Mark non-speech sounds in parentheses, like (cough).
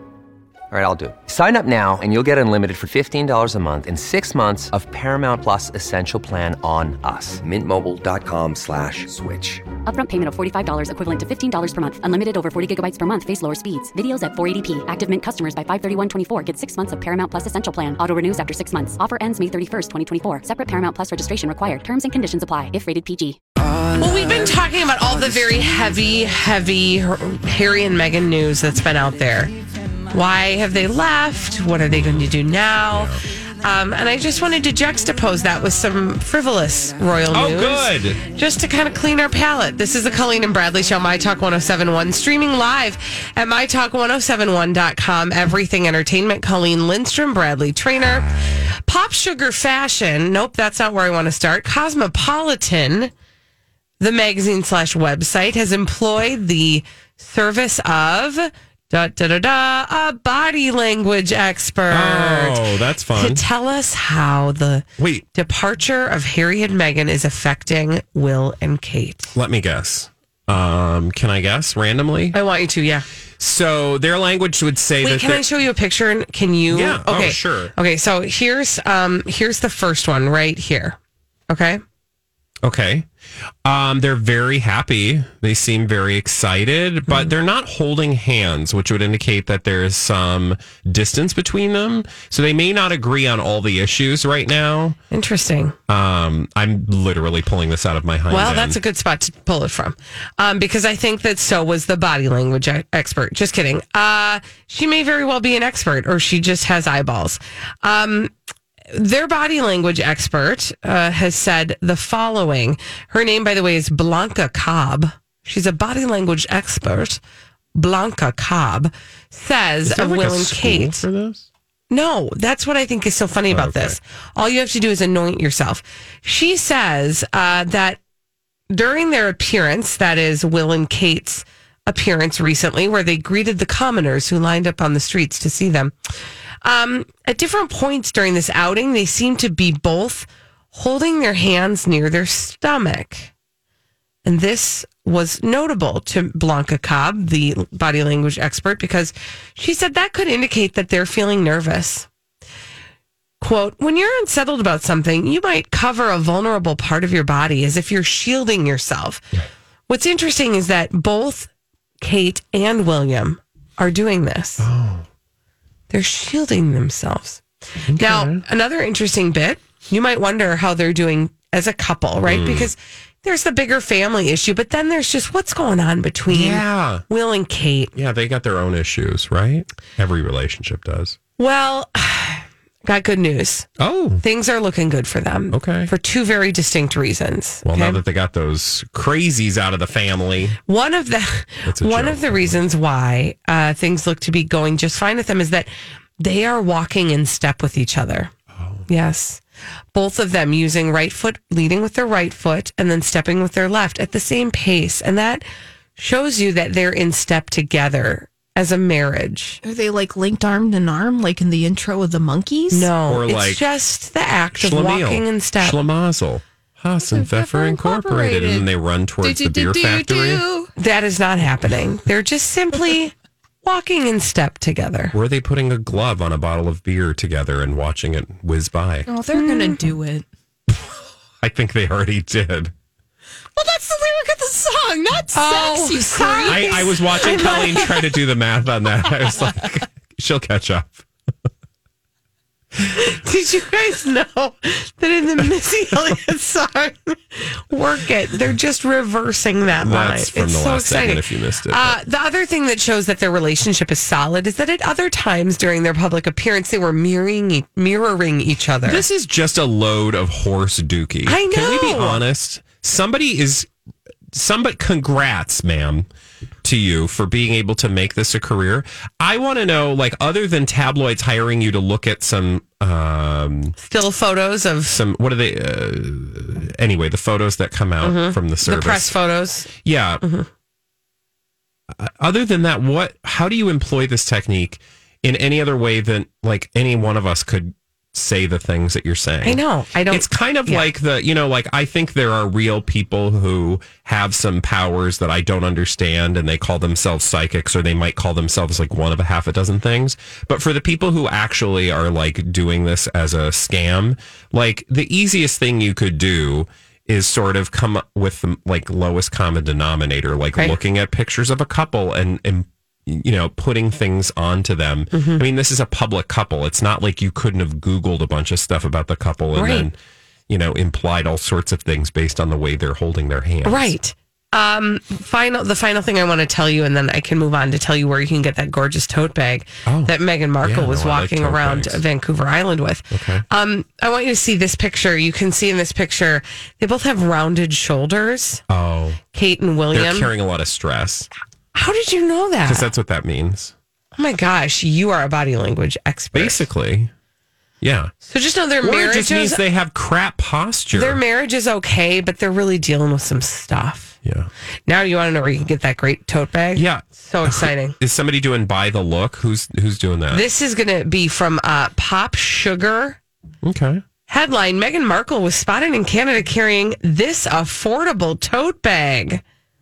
All right, I'll do it. Sign up now and you'll get unlimited for $15 a month in six months of Paramount Plus Essential Plan on us. Mintmobile.com slash switch. Upfront payment of $45 equivalent to $15 per month. Unlimited over 40 gigabytes per month. Face lower speeds. Videos at 480p. Active Mint customers by 531.24 get six months of Paramount Plus Essential Plan. Auto renews after six months. Offer ends May 31st, 2024. Separate Paramount Plus registration required. Terms and conditions apply if rated PG. Well, we've been talking about all the very heavy, heavy Harry and Meghan news that's been out there. Why have they left? What are they going to do now? Um, and I just wanted to juxtapose that with some frivolous royal Oh, news. good. Just to kind of clean our palate. This is the Colleen and Bradley Show, My Talk 1071, streaming live at MyTalk1071.com. Everything Entertainment. Colleen Lindstrom, Bradley Traynor. Pop Sugar Fashion. Nope, that's not where I want to start. Cosmopolitan the magazine slash website has employed the service of da da da da a body language expert Oh, that's fun. to tell us how the Wait, departure of Harry and Meghan is affecting Will and Kate. let me guess. Um, can I guess randomly? I want you to, yeah. So their language would say Wait, that can I show you a picture? And can you? Yeah. Oh, Okay. sure. Okay. So here's um here's the first one right here. Okay. Okay. Um, they're very happy. They seem very excited, but Hmm. they're not holding hands, which would indicate that there's some distance between them. So they may not agree on all the issues right now. Interesting. Um, I'm literally pulling this out of my hind Well, end. that's a good spot to pull it from, um, because I think that so was the body language expert. Just kidding. Uh, she may very well be an expert, or she just has eyeballs. Their body language expert uh, has said the following. Her name, by the way, is Blanca Cobb. She's a body language expert. Blanca Cobb says of like Will and Kate. for this? No, that's what I think is so funny about Okay. this. All you have to do is anoint yourself. She says uh, that during their appearance, that is Will and Kate's appearance recently, where they greeted the commoners who lined up on the streets to see them. Um, at different points during this outing, they seem to be both holding their hands near their stomach. And this was notable to Blanca Cobb, the body language expert, because she said that could indicate that they're feeling nervous. Quote, when you're unsettled about something, you might cover a vulnerable part of your body as if you're shielding yourself. What's interesting is that both Kate and William are doing this. Oh. They're shielding themselves. Now, another interesting bit, you might wonder how they're doing as a couple, right? Mm. Because there's the bigger family issue, but then there's just what's going on between Yeah. Will and Kate. Yeah, they got their own issues, right? Every relationship does. Well, got good news. Oh, Things are looking good for them. Okay. For two very distinct reasons. well, okay? now that they got those crazies out of the family, one of the one joke. of the reasons why uh, things look to be going just fine with them is that they are walking in step with each other. Oh. Yes. Both of them using right foot, leading with their right foot, and then stepping with their left at the same pace. And that shows you that they're in step together as a marriage. Are they like linked arm in arm, like in the intro of the monkeys? No, Or it's like just the act of walking in step. Schlimazel, Haas and Pfeffer Incorporated, and then they run towards the beer factory. That is not happening. They're just simply (laughs) walking in step together. Were they putting a glove on a bottle of beer together and watching it whiz by? Oh, they're gonna hmm. do it. (laughs) I think they already did. Well, that's the lyric of the song, not Oh, sexy. sorry. Siri. I, I was watching Colleen try to do the math on that. I was like, (laughs) she'll catch up. (laughs) Did you guys know that in the (laughs) Missy Elliott song, "Work It," they're just reversing that line? From it's the so last exciting. segment if you missed it, Uh, the other thing that shows that their relationship is solid is that at other times during their public appearance, they were mirroring mirroring each other. This is just a load of horse dookie. I know. Can we be honest? Somebody is somebody congrats, ma'am, to you for being able to make this a career. I want to know, like, other than tabloids hiring you to look at some um Still photos of some what are they uh, anyway, the photos that come out from the Mm-hmm. the service. press photos. Yeah. Uh, Other than that, what? How do you employ this technique in any other way than like any one of us could say the things that you're saying? I know. I don't. It's kind of yeah. like the, you know, like I think there are real people who have some powers that I don't understand and they call themselves psychics or they might call themselves like one of a half a dozen things. But for the people who actually are like doing this as a scam, like the easiest thing you could do is sort of come up with the like lowest common denominator, like Right. looking at pictures of a couple and, and you know, putting things onto them. Mm-hmm. I mean, this is a public couple. It's not like you couldn't have Googled a bunch of stuff about the couple and Right. then, you know, implied all sorts of things based on the way they're holding their hands. Right. Um, final, the final thing I want to tell you, and then I can move on to tell you where you can get that gorgeous tote bag Oh. that Meghan Markle Yeah, was no, I like walking around bags. Vancouver Island with. Okay. Um, I want you to see this picture. You can see in this picture, they both have rounded shoulders. Oh, Kate and they're William. carrying a lot of stress How did you know that? because that's what that means. oh my gosh, you are a body language expert. Basically. Yeah. So just know their Or it marriage just means they have crap posture. their marriage is okay, but they're really dealing with some stuff. yeah. Now you want to know where you can get that great tote bag? Yeah. So exciting. Is somebody doing buy the look? Who's who's doing that? This is going to be from uh, Pop Sugar. okay. Headline Meghan Markle was spotted in Canada carrying this affordable tote bag.